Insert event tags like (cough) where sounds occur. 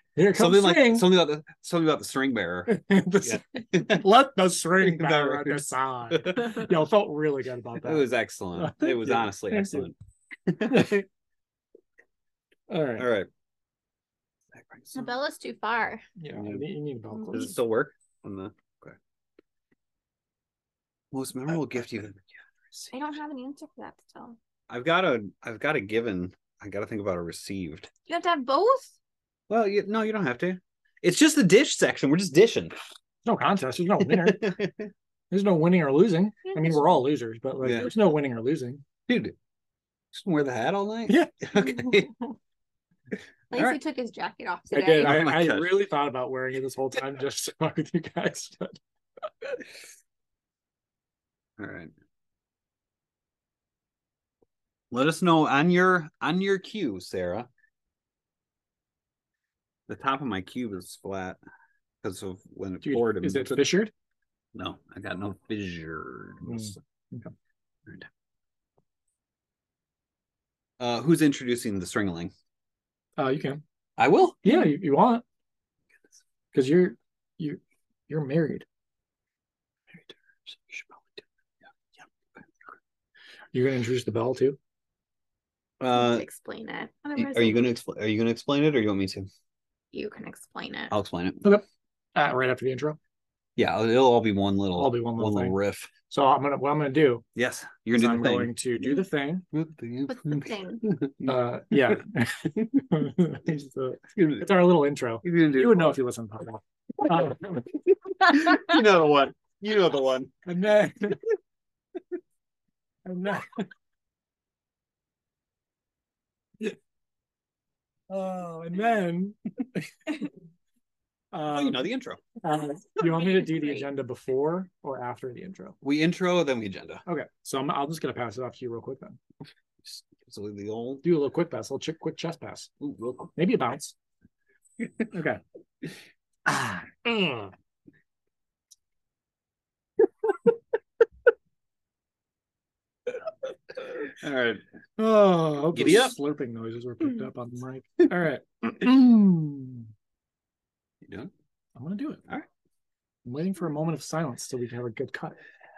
Here comes something string. (laughs) like something about the something about the string bearer. (laughs) The- (laughs) Let the string That bearer works. decide. (laughs) it Yo, I felt really good about that. was excellent. It was Yeah. honestly Thank you. excellent. (laughs) All right. All right. (laughs) The bell is too far. Yeah, you need, you need a bell Mm. Does it cord. still work on the okay. most memorable gift you've ever I received? don't have an answer for that still. I've got a I've got a given. I got to think about a received. You have to have both. Well, you, no, you don't have to. It's just the dish section. We're just dishing. No contest. There's no (laughs) winner. There's no winning or losing. I mean, we're all losers, but like, Yeah. there's no winning or losing. Dude, just wear the hat all night. Yeah. (laughs) Okay. At least All he took his jacket off I today. did. Oh my I, I gosh. really thought about wearing it this whole time just to talk with (laughs) you guys. but- All right. Let us know on your on your cue, Sarah. The top of my cube is flat because of when it Dude, poured. and is it took- fissured? No, I got no fissures. Mm, okay. Alright. Uh, who's introducing the stringling? Uh, you can. I will. Yeah, you, you want. Because you're you you're married. You're gonna introduce the bell too. To Uh, explain it. y- Otherwise, are you gonna explain? Are you gonna explain it, or you want me to? You can explain it. I'll explain it. Uh, right after the intro. Yeah, it'll all be one little, All be one little thing. riff. So I'm gonna what I'm gonna do Yes, you're is gonna I'm do the going to do the thing. thing. What's (laughs) the thing? (laughs) Mm-hmm. Uh yeah. (laughs) it's, uh, it's our little intro. You're gonna do You would know if you listen to the (laughs) podcast. Um, you know the one. You know the one. and then (laughs) and then (laughs) Oh, and then (laughs) Oh, um, you know the intro. Uh, you want me to do the Great. agenda before or after the intro? We intro, then we agenda. Okay, so I'm, I'm just gonna pass it off to you real quick then. Just so the old. Do a little quick pass, a little ch- quick chest pass, Ooh, look. maybe a (laughs) bounce. Okay. (laughs) Ah, mm. All right. Oh, I hope Giddy those up. slurping noises were picked up on the (clears throat) mic. All right, Mm. You done? I'm gonna do it. All right. I'm waiting for a moment of silence so we can have a good cut.